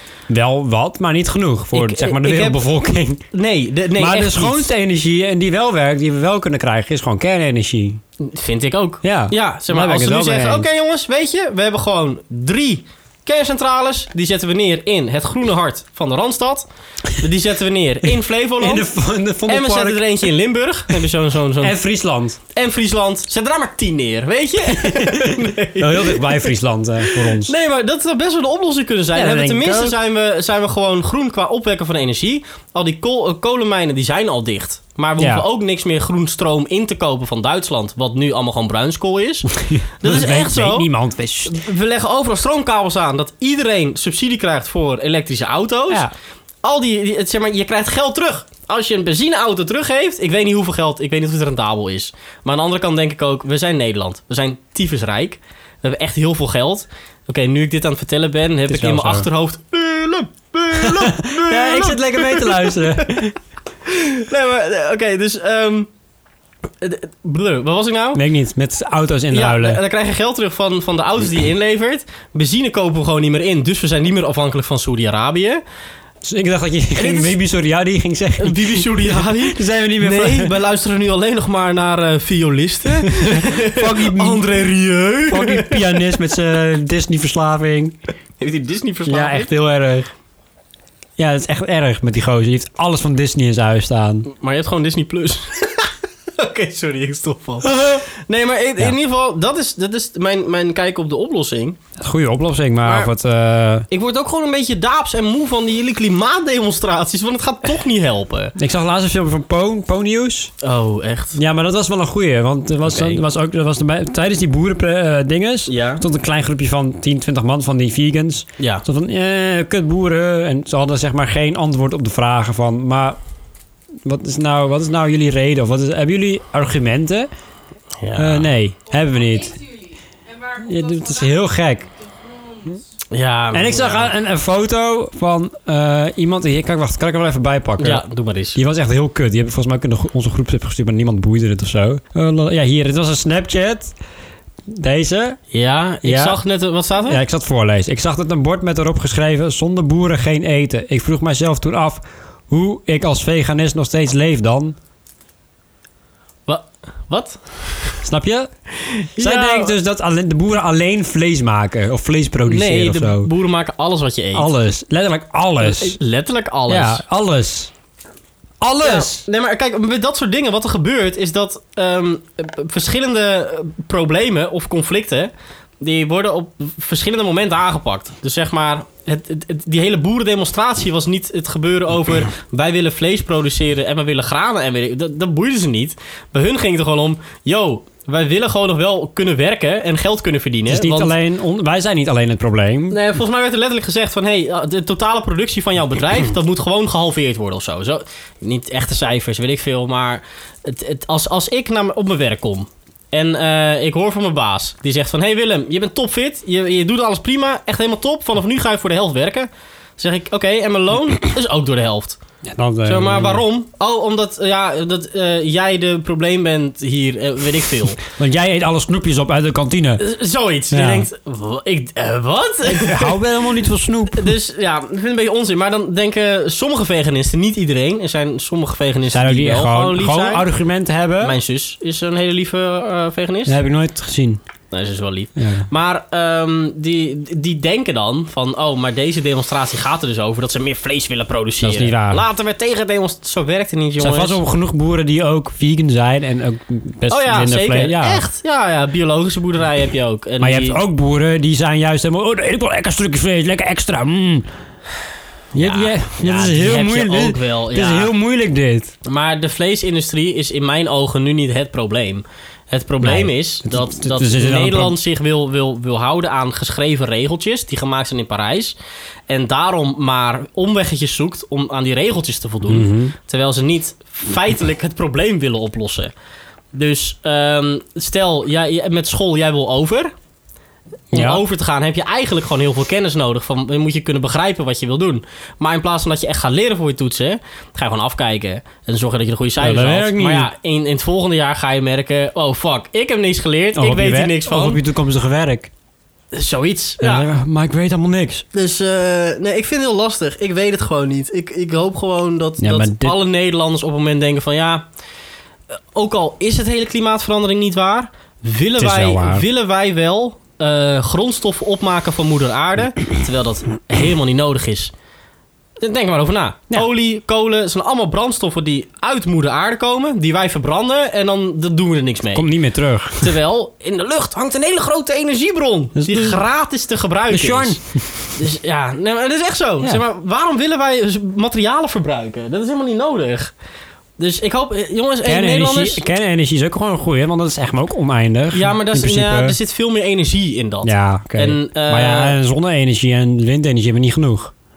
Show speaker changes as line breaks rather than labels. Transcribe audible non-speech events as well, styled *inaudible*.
Wel wat, maar niet genoeg voor
Ik-
zeg maar, de
ik heb-
wereldbevolking.
*laughs* Nee, de, nee
maar
echt
de
niet.
schoonste energie en die wel werkt, die we wel kunnen krijgen, is gewoon kernenergie.
Vind ik ook.
Ja.
Ja, zeg
Daar
maar,
ben
als
ik
ze
het
nu
wel mee
zeggen... Oké
eens.
jongens, weet je, we hebben gewoon drie kerncentrales. Die zetten we neer in het groene hart van de Randstad. Die zetten we
*laughs*
neer in Flevoland.
In de, in de
en we zetten
Vondelpark
er eentje in
*laughs*
Limburg. Dan Heb je zo'n, zo'n, zo'n...
en Friesland.
En Friesland. Zet er daar maar tien neer, weet
*laughs*
je?
Wel Oh, heel dichtbij Friesland eh, voor ons.
Nee, maar dat zou best wel de oplossing kunnen zijn.
Ja,
Dan
dat
hebben we-
denk ik
tenminste zijn we, zijn we gewoon groen qua opwekken van energie. Al die kool- eh, kolenmijnen die zijn al dicht. Maar we
Ja.
hoeven ook niks meer groen stroom in te kopen van Duitsland. Wat nu allemaal gewoon
*laughs*
bruinskool is. dat is
weet,
echt zo.
Weet niemand. Weet-
We leggen overal stroomkabels aan dat iedereen subsidie krijgt voor elektrische auto's.
Ja.
Al die, die- het, zeg maar, je krijgt geld terug. Als je een benzineauto teruggeeft, ik weet niet hoeveel geld, ik weet niet of het rendabel is. Maar aan de andere kant denk ik ook, we zijn Nederland. We zijn tyfusrijk. We hebben echt heel veel geld. Oké, nu ik dit aan het vertellen ben, heb
is
ik in
wel
mijn
zo.
achterhoofd... Willem,
*laughs*
Willem,
Ja, ik
Willem.
zit lekker mee te
*laughs*
luisteren.
Nee, maar eh, oké, dus... ehm, eh, eh, blur, wat was ik nou?
Weet ik niet, met auto's
Ja, eh,
inruilen.
dan krijg je geld terug van, van de auto's die je inlevert. Benzine kopen we gewoon niet meer in. Dus we zijn niet meer afhankelijk van Saudi-Arabië.
Dus ik dacht dat je ging,
is-
Bibi Soriadi ging
*laughs*
zeggen.
Bibi *laughs* Saudi-Arabië.
Dan zijn we niet meer
Nee, wij luisteren nu alleen nog maar naar eh, *laughs* violisten.
*laughs* Fucking
André Rieu.
Fucking Oh, pianist met zijn Disney-verslaving.
Heeft hij Disney
Ja, echt heel erg. Ja, dat is echt erg met die gozer. Die heeft alles van Disney in zijn huis staan.
Maar je hebt gewoon Disney+. Plus. *laughs* Oké, sorry, ik stop al. *laughs* Nee, maar in, in
Ja.
ieder geval, dat is, dat is mijn, mijn kijk op de oplossing.
Goede oplossing, maar,
Maar-
of het... eh,
Ik word ook gewoon een beetje daaps en moe van die jullie klimaatdemonstraties, want het gaat toch niet helpen.
Ik zag laatst een film van Po, Po News.
Oh, echt?
Ja, maar dat was wel een goeie. Want er was,
Oké.
er was ook, er was erbij- tijdens die boerendinges...
Ja.
stond een klein groepje van 10, 20 man van die vegans.
Ja.
Zo van, eh, kut boeren. En ze hadden zeg maar geen antwoord op de vragen van... Maar wat is nou, wat is nou jullie reden? Of wat is, hebben jullie argumenten? Eh, nee, hebben we niet.
En waar komt
Ja,
dat
dit is
vandaan?
heel gek.
De grond.
Ja.
En ik zag
ja.
aan- een, een foto van eh, iemand... Hier, kijk, wacht. Kan ik hem wel even bijpakken?
Ja, doe maar eens.
Die was echt heel kut. Die heb ik volgens mij ook in de gro- onze groepsapp gestuurd, maar niemand boeide het of zo. Eh, la- ja, hier. Dit was een Snapchat. Deze.
Ja, ik
Ja.
zag net... Wat staat er?
Ja, ik zat voorlezen. Ik zag dat een bord met erop geschreven... zonder boeren geen eten. Ik vroeg mijzelf toen af hoe ik als veganist nog steeds leef dan.
Wa- wat?
Snap je? Zij
Ja.
denkt dus dat alleen, de boeren alleen vlees maken. Of vlees produceren
Nee,
of
de
zo.
boeren maken alles wat je eet.
Alles. Letterlijk alles.
Letterlijk alles.
Ja, alles. Alles!
Ja, nee, maar kijk, met dat soort dingen, wat er gebeurt, is dat ehm, eh, verschillende eh, problemen of conflicten, die worden op verschillende momenten aangepakt. Dus zeg maar, het, het- het- die hele boerendemonstratie was niet het gebeuren
*clears throat*
over wij willen vlees produceren en we willen granen en weet ik- dat, dat boeide ze niet. Bij hun ging het er gewoon om, yo, wij willen gewoon nog wel kunnen werken en geld kunnen verdienen.
Het is niet
want-
alleen on- wij zijn niet alleen het probleem.
Nee, volgens mij werd er letterlijk gezegd van... hey, de totale productie van jouw bedrijf... dat moet gewoon gehalveerd worden of zo. zo niet echte cijfers, weet ik veel. Maar het, het, als, als ik naar, m- op mijn werk kom... En eh, ik hoor van mijn baas. Die zegt van, hey Willem, je bent topfit. Je, je doet alles prima. Echt helemaal top. Vanaf nu ga je voor de helft werken. Dan zeg ik, oké, en mijn loon *clears throat* is ook door de helft.
Ja, dan, eh,
Zo, maar waarom? Oh, omdat eh, ja, dat, eh, jij de probleem bent hier, eh, weet ik veel. *laughs*
Want jij eet alle snoepjes op uit de kantine.
Eh, Zoiets. Je
Ja.
denkt, wa- ik, eh, wat?
Ik hou wel helemaal niet van snoep.
dus ja, ik vind het een beetje onzin. Maar dan denken sommige veganisten, niet iedereen. Er zijn sommige veganisten
Zijn ook
die
die
wel gewoon,
gewoon,
lief
gewoon
zijn.
argumenten hebben?
Mijn zus is een hele lieve eh, veganist.
Dat heb ik nooit gezien.
Nee, ze is wel lief.
Ja.
Maar ehm, die, die denken dan van... oh, maar deze demonstratie gaat er dus over... dat ze meer vlees willen produceren.
Dat is niet waar.
Laten we tegen demonstratie... Zo werkt het niet,
Er
jongens.
zijn vast wel genoeg boeren die ook vegan zijn en ook best
oh ja,
minder
zeker.
vlees. Ja.
Echt. Ja, ja, biologische boerderijen heb je ook. En
Maar je
die-
hebt ook boeren die zijn juist helemaal... Oh, daar eet ik wel lekker stukje vlees, lekker extra. Mm. Je,
Ja,
je-
ja,
dat is
die heb
heel
je
moeilijk.
ook wel,
Het
ja.
is heel moeilijk dit.
Maar de vleesindustrie is in mijn ogen nu niet het probleem. Het probleem
Nee.
is
Het-
dat,
het-
dat
het is wel een
Nederland zich wil, wil, wil houden aan geschreven regeltjes die gemaakt zijn in Parijs. En daarom maar omweggetjes zoekt om aan die regeltjes te voldoen.
Mhm.
Terwijl ze niet feitelijk het probleem willen oplossen. Dus ehm, stel, jij, jij- met school, jij wil over. Om
Ja.
over te gaan heb je eigenlijk gewoon heel veel kennis nodig. Van, dan moet je kunnen begrijpen wat je wil doen. Maar in plaats van dat je echt gaat leren voor je toetsen, ga je gewoon afkijken. En zorgen dat je de goede cijfers
dat
haalt.
werkt niet.
Maar ja, in, in het volgende jaar ga je merken... Oh, fuck, ik heb niks geleerd.
Of
ik
op je
weet hier
werk-
niks
Of op
van.
je toekomstige werk.
Zoiets.
Ja.
Ja.
maar ik weet helemaal niks.
Dus eh, nee, ik vind het heel lastig. Ik weet het gewoon niet. Ik, ik hoop gewoon dat,
Ja,
dat
maar dit-
alle Nederlanders op het moment denken van... Ja, eh, ook al is het hele klimaatverandering niet waar... Willen,
Het is
wij,
wel waar.
willen wij wel eh, grondstoffen opmaken van moeder aarde... *clears throat* terwijl dat helemaal niet nodig is. Denk maar over na.
Ja.
Olie, kolen, het zijn allemaal brandstoffen die uit moeder aarde komen... die wij verbranden en dan dat doen we er niks mee.
Komt niet meer terug.
Terwijl in de lucht hangt een hele grote energiebron.
Dus
die
de-
gratis te gebruiken
de Sjarn.
is. Dus ja, nee, maar dat is echt zo.
Ja.
Zeg maar, waarom willen wij z- materialen verbruiken? Dat is helemaal niet nodig. Dus ik hoop, eh, jongens, eh, Nederlanders.
Kernenergie, kernenergie is ook gewoon een goeie, want dat is echt maar ook oneindig.
Ja, maar dat
in
is,
principe.
ja, er zit veel meer energie in dat.
Ja, oké.
En, eh,
maar ja, en zonne-energie en windenergie hebben niet genoeg.